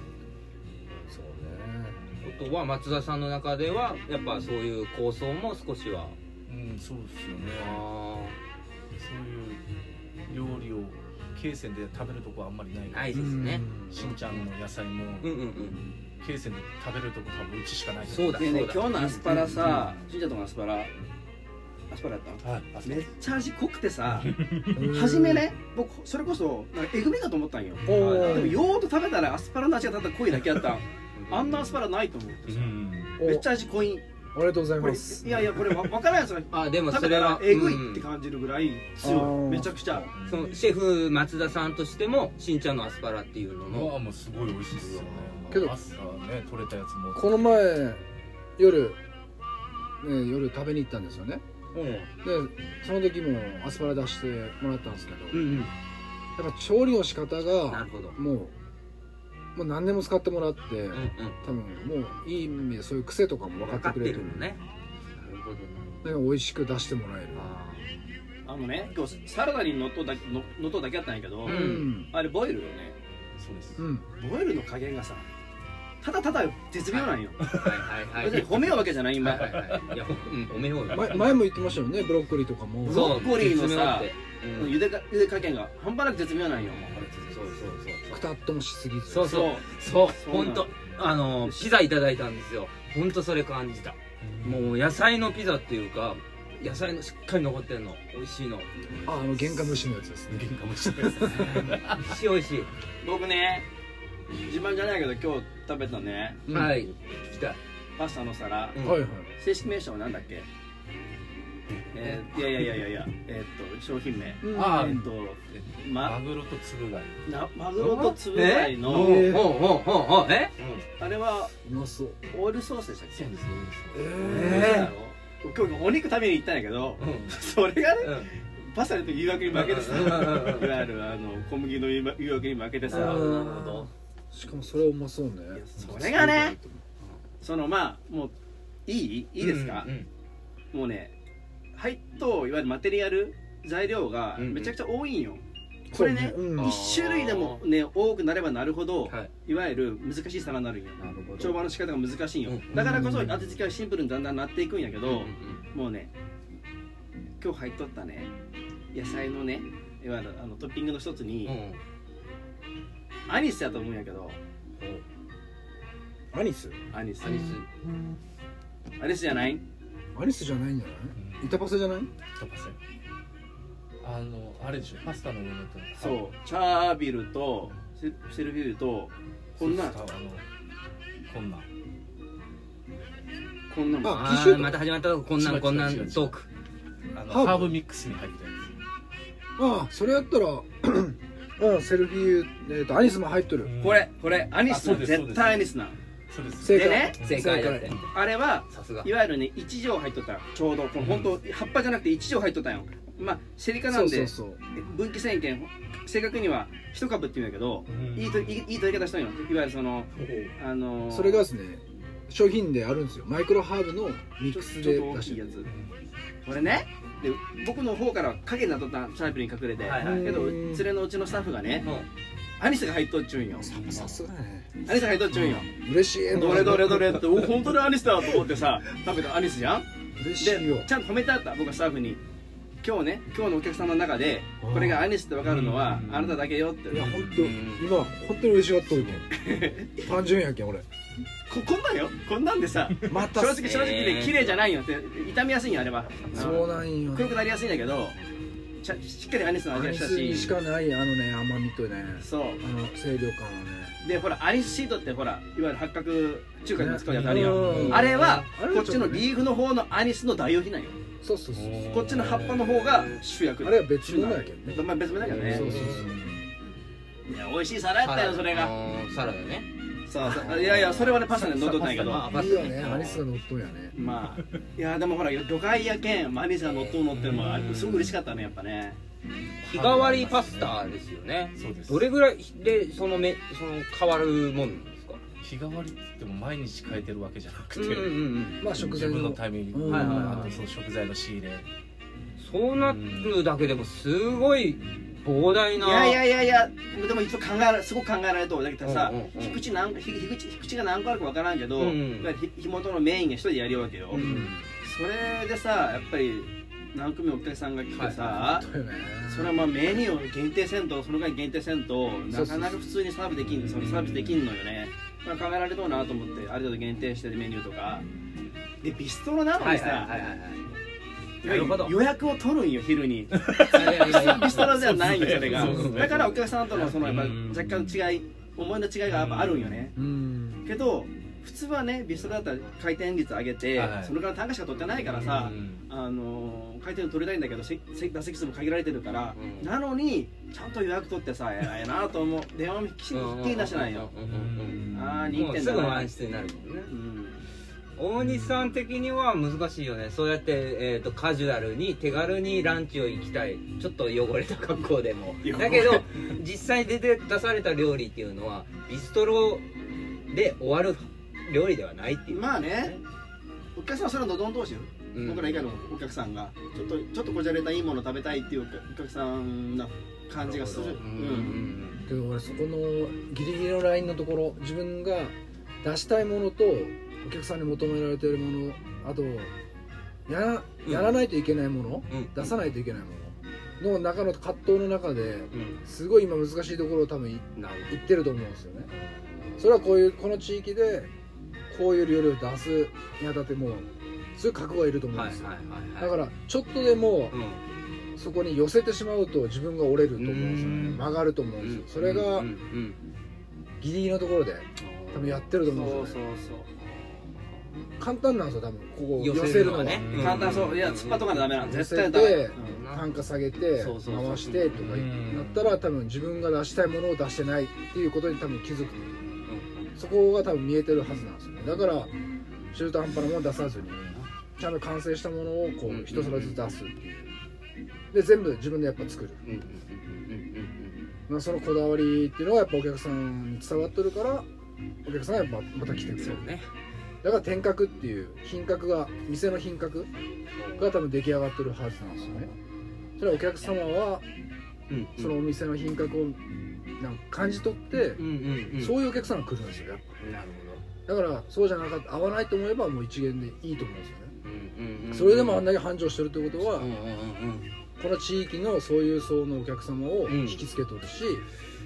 そうことは松田さんの中ではやっぱそういう構想も少しはうんそうですよねあ慶泉で食べるとこはあんまりないないですねしんちゃんの野菜もうんうんうん慶泉で食べるとこ多分うちしかないそうだねえねえそうだ今日のアスパラさ、しんちゃんとこのアスパラアスパラだったのはいあそめっうちゃ味濃くてさうん初めね僕それこそなんかえぐみかと思ったんよおでもーよーっと食べたらアスパラの味がただ濃いだけやったんあんなアスパラないと思ってうさんおめっちゃ味濃いありがとうございこれますいやいやこれわ分からないですよあでも食そべれたらはえぐいってうん感じるぐらいあ強ーいめちゃくちゃそのシェフ松田さんとしてもしんちゃんのアスパラっていうのうわのもうすごい美味しいっすよねけど朝ね取れたやつもこの前夜、ね、夜食べに行ったんですよねうんでその時もアスパラ出してもらったんですけど、うんうんやっぱ調理の仕方ながるほどうんもうもう何でも使ってもらって、うん多分もういい意味でそういう癖とかも分分かかっってくてれてるるのねなるほどなで美味しく出してもらえるああのね今日サラダにのっとうだののっとうだけやったんやけど、ううんんあれボイルよねそうですうんボイルの加減がさただただ絶妙なんよ、ーはい はいはい別に褒めようわけじゃないんはだいはいはいいやほうん褒めようよ前前も言ってましたよねブロッコリーとかもブロッコリーのさ絶妙だってうん茹でか茹で加減が半端なく絶妙なんよもそうそうくたっともしすぎずそうそううそうそうそうそう本当あのピザいただいたんですよ本当それ感じたもう野菜のピザっていうか野菜のしっかり残ってんの美味しいのああの原価無視のやつですね喧嘩もしてないです美味しい美味しい、僕ね自慢じゃないけど今日食べたねうんはい聞きたい、パスタの皿うんはいはい正式名称は何だっけえー、いやいやいやいやいやえーっと商品名あえーーっとマまグロとつぶ貝なマグロとつぶ貝えのーほうほうほうほうえあれはうまそうオイルソースでしたっけそうですそうですえ今日お肉食べに行ったんやけどうんそれがねうんパスタの誘惑に負けてさうんうんうんうんいわゆるあの小麦の誘惑に負けてーさなるほどなるほどしかもそれうまそうねいやそれがねそのまあもういいいいですかうんもうね入っとういわゆるマテリアル材料がうんうんめちゃくちゃ多いんよ、こそうれね、うんあー一種類でもね多くなればなるほど、はいい、わゆる難しい皿になるんよなるほど調和の仕方が難しいんよ、うんだからこそ味付けはシンプルにだんだんなっていくんやけど、うんうんもうね今日入っとったね野菜のねいわゆるあのトッピングの一つに、うんうんアニスやと思うんやけどアニスアニスアニスアニスじゃないアニスじゃないんじゃないうん板パセじゃないとかさあのあれでしょパスタの上のとそうチャービルとセセルフィールとこんなそうですあのこんなこんなもんああキッシーュまた始まったこんなんこんなんトークあのハーブハーブミックスに入ったやああそれやったら うんセルフィーユえっとアニスも入っとるつこれこれアニスあそうです絶対アニスなんそうです正で解ね正解だってあれはさすがいわゆるね1錠入っとったちょうどこの本当葉っぱじゃなくて1錠入っとったんよまあセリカなそんうそでうそう分岐線圏正確には1株って言うんやけどうんいいといいいい取り方したんよいわゆるそのあのーそれがですね商品であるんですよマイクロハーブのミッちょクちスょっでと大出しきいてやるつこれねで僕の方からは影になっとったんチャービルに隠れて、はいはいけど連れのうちのスタッフがねうアニスが入っとっちゅうんよさすがねアニスが入っとっちゅうんよ、嬉しいどれどれどれってお本当にアニスだと思ってさ食べたアニスじゃん嬉しいよでちゃんと褒めてあった僕はスタッフに今日ね今日のお客さんの中でこれがアニスって分かるのはうんあなただけよっていや本当うん今本当に嬉しがっとるもん 単純やけん俺ここんなんよこんなんでさまた正直正直でえー綺麗じゃないよって傷みやすいんよあれはそうなんよ黒くなりやすいんだけどちゃしっかりアニスのア味がニしたスにししかないあのね甘みとねそうあの清涼感はでほらアニスシートってほらいわゆる八角中華にも使うやつあるねやんうんあれはあれこはっちちょっとのねリーフの方のアニスの代用品なんよそうそうそうおーこっちの葉っぱの方が主役あれは別物やけんねまあ別物だけどねそうそういや美味しい皿やったよそれがうんサラダねそうそういやいやそれはねパスタに乗っとったんやけどパスそタういいよねアニスが乗っとんやねまあいやでもほら魚介やけんマニスが乗っとうのってのもあすごく嬉しかったねやっぱね日替わりパスタですよねそうですどれぐらいでそのめその変わるもんなんですか日替わりって言っても毎日変えてるわけじゃなくて、んまあ食自材分ののタイミング、うんはいはいはいあとその食材の仕入れそうなるだけでもすごい膨大いなやいやいやいやでも一応考えられすごく考えられると思うだけどさうんうんうん火口なん火火口火口が何個あるかわからんけどうんいわゆる火火元のメインが一人でやるわけようんそれでさやっぱり何組もお客さんが来てさ、だよねそれはまあメニューを限定せんとその間限定せんとそなうそかうなか普通にサービスできんそのサービスできんのよね、まあ、考えられとうなと思ってある程度限定してるメニューとかでビストロなのにさ、いはいいわゆるなるほど予約を取るんよ昼にビストロじゃないんよ それがそうそうだからお客さんとのそのやっぱうん若干違い思いの違いがやっぱあるんよねうんけど普通はねビストロだったら回転率上げて、はいそのから単価しか取ってないからさ、あのー回転を取りたいんだけどせせ座席数も限られてるから、うんなのにちゃんと予約取ってさ偉いなと 思う電話もきちんと引き出してないよ、うんうんうんああうん人もう点すだぐな満室になるもんねうん大西さん的には難しいよねそうやって、えー、とカジュアルに手軽にランチを行きたいちょっと汚れた格好でも汚れだけど実際出て出された料理っていうのはビストロで終わる料理ではないっていう、まあねお客さんはそれのどんどうしよ、うん僕ら以外のお客さんがちょっとちょっとこじゃれたいいもの食べたいっていうお客さんな感じがするなほどうんけど俺そこのギリギリのラインのところ自分が出したいものとお客さんに求められているものあとやらうんやらないといけないもの、うんうん出さないといけないものの中の葛藤の中でうんすごい今難しいところを多分いなるいってると思うんですよねそれはこういうこの地域でこういう料理を出すにあたってもうすごい覚悟がいるとほ思どうんはいではすいよ、はいだはかいらちょっとでもうんそこに寄せてしまうと自分が折れると思うんですようねん曲がると思うんですよそれがうんうんギリギリのところで多分やってると思うんですそよねう簡単なんですよ多分ここ寄寄せせるるののははねそう簡単そういや突っ張っとかなダメなの寄絶せ対てダメ、単価下げてそうそうそう回してとかうんなったら多分自分が出したいものを出してないっていうことに多分気づくうんそこが多分見えてるはずなんですよねだから中途半端なものを出さずにちゃんと完成したものをこうんう一皿ずつ出すっていうで全部自分でやっぱ作る、うんうんうんうんまあ、そのこだわりっていうのがやっぱお客さんに伝わってるからお客さんがやっぱまた来てくうんれそるうねだから天格っていう品格が店の品格が多分出来上がってるはずなんですよねそれはお客様はうんそのお店の品格をなんか感じ取ってうんうんうんそういうお客さんが来るんですよやっぱなるほどだからそうじゃなかった合わないと思えばもう一元でいいと思うんですよねうんうんうんそれでもあんだけ繁盛してるってことは、うんうんうんこの地域のそういう層のお客様をうん引きつけとるし、